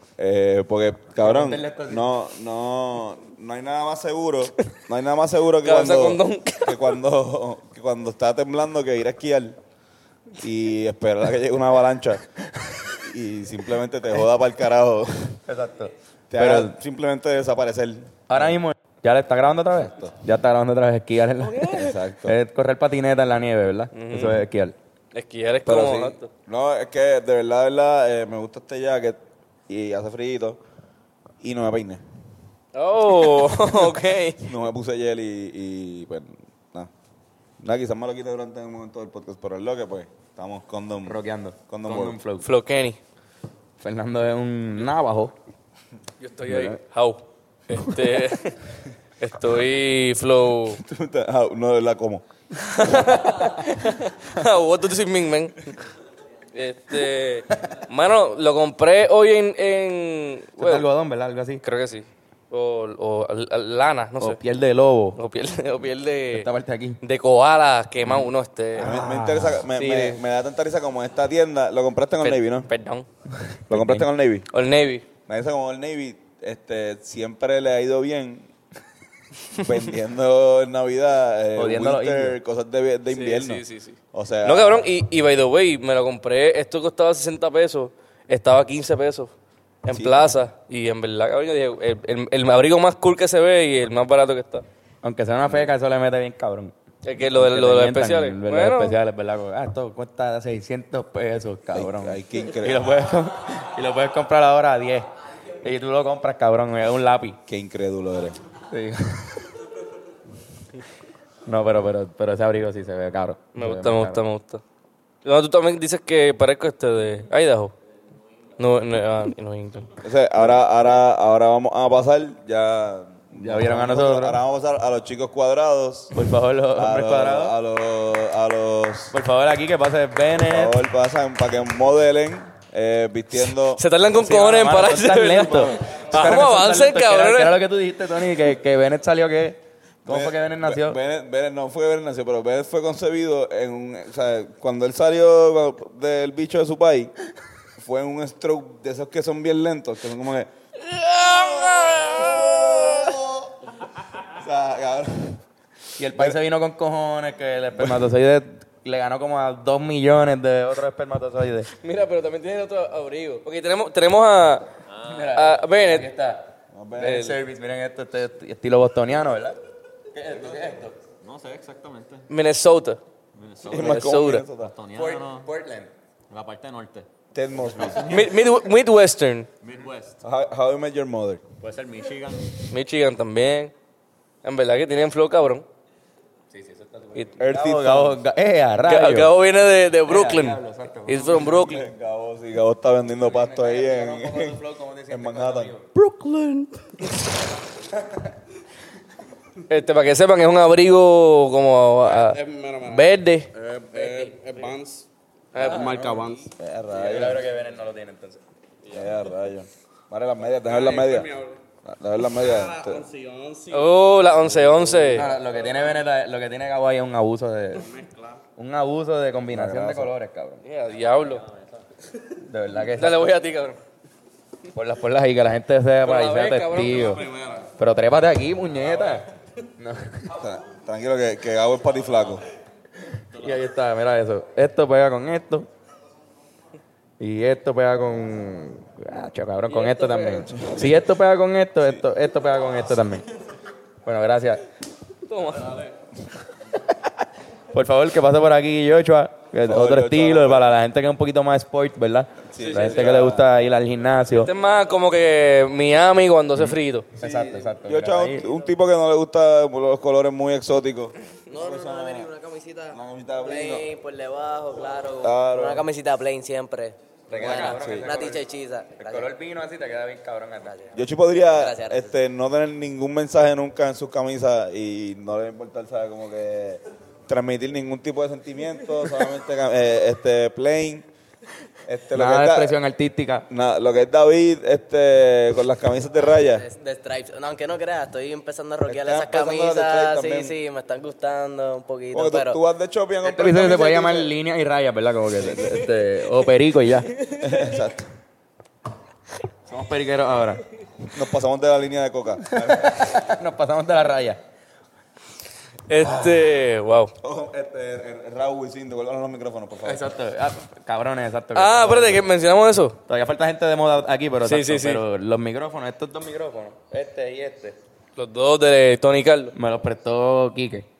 Eh, porque, cabrón, no, no, no hay nada más seguro. No hay nada más seguro que Calza cuando, condón. que cuando, que cuando está temblando que ir a esquiar y esperar a que llegue una avalancha y simplemente te joda para el carajo. Exacto. Te Pero- haga simplemente desaparecer. Ahora mismo, ¿ya le está grabando otra vez? Ya está grabando otra vez esquiar en la Exacto. Es correr patineta en la nieve, ¿verdad? Eso es esquiar. Esquiar es Pero como. sí. exacto. No, es que de verdad, de verdad, eh, me gusta este jacket y hace frío y no me peiné. Oh, ok. No me puse gel y, y, pues nada. Nada, quizás me lo quite durante un momento del podcast, pero es lo que pues estamos condom. Roqueando. Condom, Condom world. flow. Flo Kenny. Fernando es un Este navajo. Yo estoy ahí. How. Este. estoy Flow. Ah, no, de verdad, ¿cómo? What does it mean, man? Este. Mano, lo compré hoy en. en Es bueno, algodón, ¿verdad? Algo así. creo que sí. O, o al- al- lana, no O sé. piel de lobo. O piel, o piel de. Esta parte aquí. De koala quemado, uno este. Me, me interesa, me, sí, me- de- me da tanta risa como esta tienda. Lo compraste con Per- el Navy, ¿no? Perdón. Lo compraste con el Navy. O el Navy. Me dice como el Navy este, siempre le ha ido bien vendiendo en Navidad, eh, Odiando a los winter, indios. cosas de, de Sí, invierno. sí, sí, sí. O sea, No, cabrón. Y, y by the way, me lo compré. Esto costaba 60 pesos. Estaba 15 pesos en Sí. plaza. Y en verdad, cabrón, yo dije, el, el- el abrigo más cool que se ve y el más barato que está. Aunque sea una feca, eso le mete bien cabrón. Es que lo Que te de, lo de los mientan, especiales. Los Bueno, especiales, ¿verdad? Como, Ah, esto cuesta 600 pesos, cabrón. Ay, qué y, lo increíble. puedes, y lo puedes comprar ahora a 10. Y tú lo compras, cabrón, es un lápiz. Qué incrédulo eres. Sí. No, pero, pero, pero ese abrigo sí se ve caro. me Se ve gusta, me muy gusta, caro. me gusta. No, tú también dices que parezco este de Idaho. No, no, ah, no, England. Entonces, ahora, ahora, ahora vamos a pasar, ya... Ya vieron a nosotros. Ahora vamos a pasar a los chicos cuadrados. Por favor, los A hombres los, cuadrados. a los, a los- Por favor, aquí que pase por Bennett. favor, pasan para que modelen eh, vistiendo... Se tardan con Sí, ah, cojones en mano, pararse. son tan ¿verdad? lentos. Espero que ¿Cómo son tan avancen, lentos, que era- que era cabrones? lo que tú dijiste, Tony, que, que Bennett salió que... ¿Cómo fue que Bennett nació? Bennett, Bennett no fue que Bennett nació, pero Bennett fue concebido en un... O sea, cuando él salió del bicho de su país, fue en un stroke de esos que son bien lentos, que son como que... O sea, cabrón. Y el país se vino con cojones que el espermatozoide le ganó como a dos millones de otros espermatozoides. Mira, pero también tiene otro abrigo. Ok, tenemos, tenemos a, a Ah. Aquí Bennett. está. No, Bennett. Bennett Service, miren esto, este est- estilo bostoniano, ¿verdad? No sé exactamente. Minnesota. Es más Minnesota. como Minnesota. Bostoniano, Portland. no. La parte norte. Ted Mosby. Mid- Mid- Midwestern. Midwest. How, how I Met Your Mother. Puede ser Michigan. Michigan también. En verdad que tienen flow, cabrón. Sí, sí, Earthy Gabo, Gabo, Ga- ¡Eh, a eso rayo! Gabo viene de, de Brooklyn. He's from Brooklyn. Thumb. Gabo, sí, Gabo está vendiendo pasto ahí en, en Manhattan. Eh, Este, para que sepan, es un abrigo como ah, Es, mira, mira, verde. Ah, es- es- es Vans. Es marca Vans. Eh, rayo, creo que Bennett no lo tiene, entonces. eh, rayo. Mare las medias, déjame las medias. Déjame las medias. Te- Sí, once. Oh, la 11-11. Ah. No, Ah, lo que tiene Bennett, lo que tiene Gabo ahí es un abuso de... Un abuso de combinación de colores, cabrón. Yeah, diablo. De verdad que sí. Dale, voy a ti, cabrón. Por las por las y que la gente sea para la ahí sea vez, cabrón, testigo. que la primera. Pero trépate aquí, puñeta. No. tra- Tranquilo, que, que Gabo es patiflaco. Y ahí está, mira eso. Esto pega con esto. Y esto pega con. Ah, chao, cabrón, con esto, también. Si esto pega con esto, esto, esto pega con esto también. Bueno, gracias. Toma. Por favor, que pase por aquí, Joshua. que es Por favor, otro Joshua, estilo, no, para la gente que es un poquito más sport, ¿verdad? Sí, la sí, gente sí, que le ah. gusta ir al gimnasio. Este es más como que Miami cuando hace frito. Exacto, exacto. Yo, mira, chavo, ahí. un, un tipo que no le gusta los colores muy exóticos. No, no, no, venir una camisita Una camisita plain, plain por debajo, claro. Claro. Una camisita plain siempre. Buena, cabrón, Una ticha hechiza. El color vino así te queda bien cabrón acá. Yo sí podría Gracias, gracias. este, no tener ningún mensaje nunca en sus camisas y no le va a importar, ¿sabes? Como que transmitir ningún tipo de sentimiento, solamente cam- eh, este, plain. Este, lo, Nada de que es Da- expresión artística. na- lo que es David este, con las camisas de raya. De, de stripes. No, aunque no creas, estoy empezando a rockear Estás esas empezando las de stripes camisas. Sí, también. sí, me están gustando un poquito. Como que tú, pero tú vas de shopping a Este comprar episodio se puede camisas llamar y dices- líneas y rayas, ¿verdad? Como que este, o perico y ya. Exacto. Somos periqueros ahora. Nos pasamos de la línea de coca. Nos pasamos de la raya. Este, wow. Ojo, este, el- el- el Raúl Wisin, devuélvanos los micrófonos, por favor. Exacto. Ah, cabrones, exacto. Ah, espérate, que mencionamos eso. Todavía falta gente de moda aquí, pero, Sí, exacto, sí, sí. pero los micrófonos, estos dos micrófonos, este y este, Los dos de Tony Carlos. me los prestó Quique.